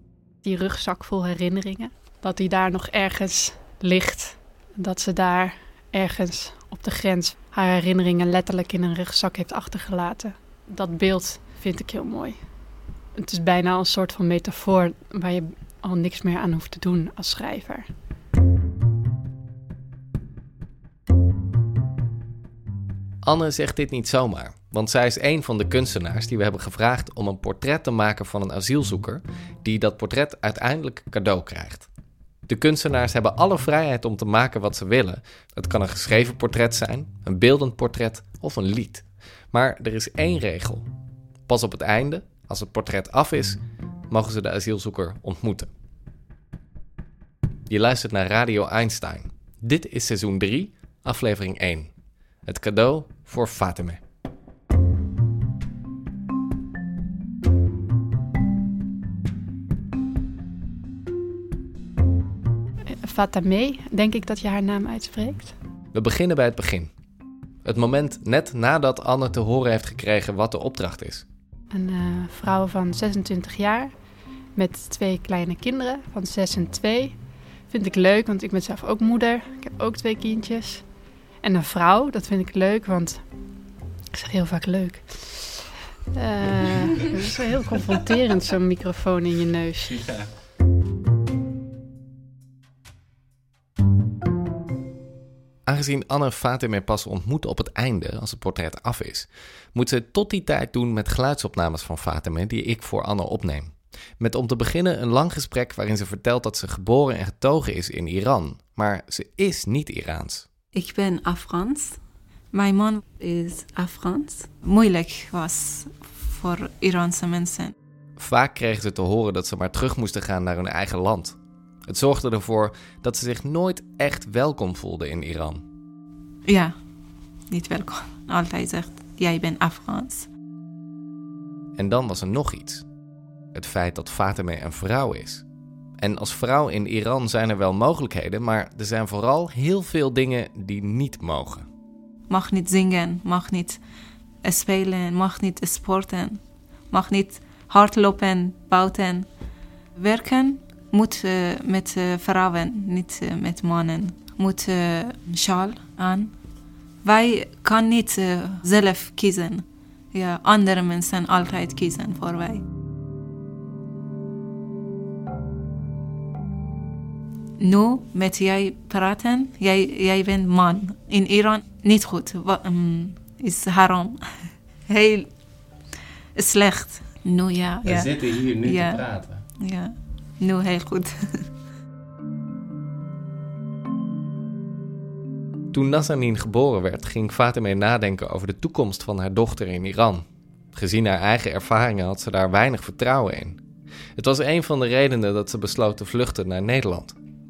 Die rugzak vol herinneringen, dat die daar nog ergens ligt. Dat ze daar ergens op de grens haar herinneringen letterlijk in een rugzak heeft achtergelaten. Dat beeld vind ik heel mooi. Het is bijna een soort van metafoor waar je al niks meer aan hoeft te doen als schrijver. Anne zegt dit niet zomaar, want zij is een van de kunstenaars die we hebben gevraagd om een portret te maken van een asielzoeker, die dat portret uiteindelijk cadeau krijgt. De kunstenaars hebben alle vrijheid om te maken wat ze willen. Het kan een geschreven portret zijn, een beeldend portret of een lied. Maar er is één regel. Pas op het einde, als het portret af is, mogen ze de asielzoeker ontmoeten. Je luistert naar Radio Einstein. Dit is seizoen 3, aflevering 1. Het cadeau voor Fatime. Fatime, denk ik dat je haar naam uitspreekt. We beginnen bij het begin. Het moment net nadat Anne te horen heeft gekregen wat de opdracht is. Een uh, vrouw van 26 jaar met twee kleine kinderen van 6 en 2. Vind ik leuk, want ik ben zelf ook moeder. Ik heb ook twee kindjes. En een vrouw, dat vind ik leuk, want ik zeg heel vaak leuk. Uh, het is wel heel confronterend, zo'n microfoon in je neus. Ja. Aangezien Anne Fatime pas ontmoet op het einde, als het portret af is, moet ze tot die tijd doen met geluidsopnames van Fatime die ik voor Anne opneem. Met om te beginnen een lang gesprek waarin ze vertelt dat ze geboren en getogen is in Iran, maar ze is niet Iraans. Ik ben Afghans. Mijn man is Afghans. Moeilijk was voor Iraanse mensen. Vaak kregen ze te horen dat ze maar terug moesten gaan naar hun eigen land. Het zorgde ervoor dat ze zich nooit echt welkom voelden in Iran. Ja, niet welkom. Altijd zegt, jij bent Afghans. En dan was er nog iets. Het feit dat Fatime een vrouw is. En als vrouw in Iran zijn er wel mogelijkheden, maar er zijn vooral heel veel dingen die niet mogen. mag niet zingen, mag niet spelen, mag niet sporten, mag niet hardlopen, buiten. Werken moet eh, met eh, vrouwen, niet eh, met mannen. Moet uh, sjaal aan. Wij kan niet zelf kiezen. Ja, andere mensen altijd kiezen voor wij. Nu met jij praten, jij, jij bent man. In Iran niet goed. Wa- um, is haram. Heel slecht. Nu ja. We ja. zitten hier nu Ja. te praten. Ja, nu heel goed. Toen Nazanin geboren werd, ging Fatemeh nadenken over de toekomst van haar dochter in Iran. Gezien haar eigen ervaringen had ze daar weinig vertrouwen in. Het was een van de redenen dat ze besloot te vluchten naar Nederland.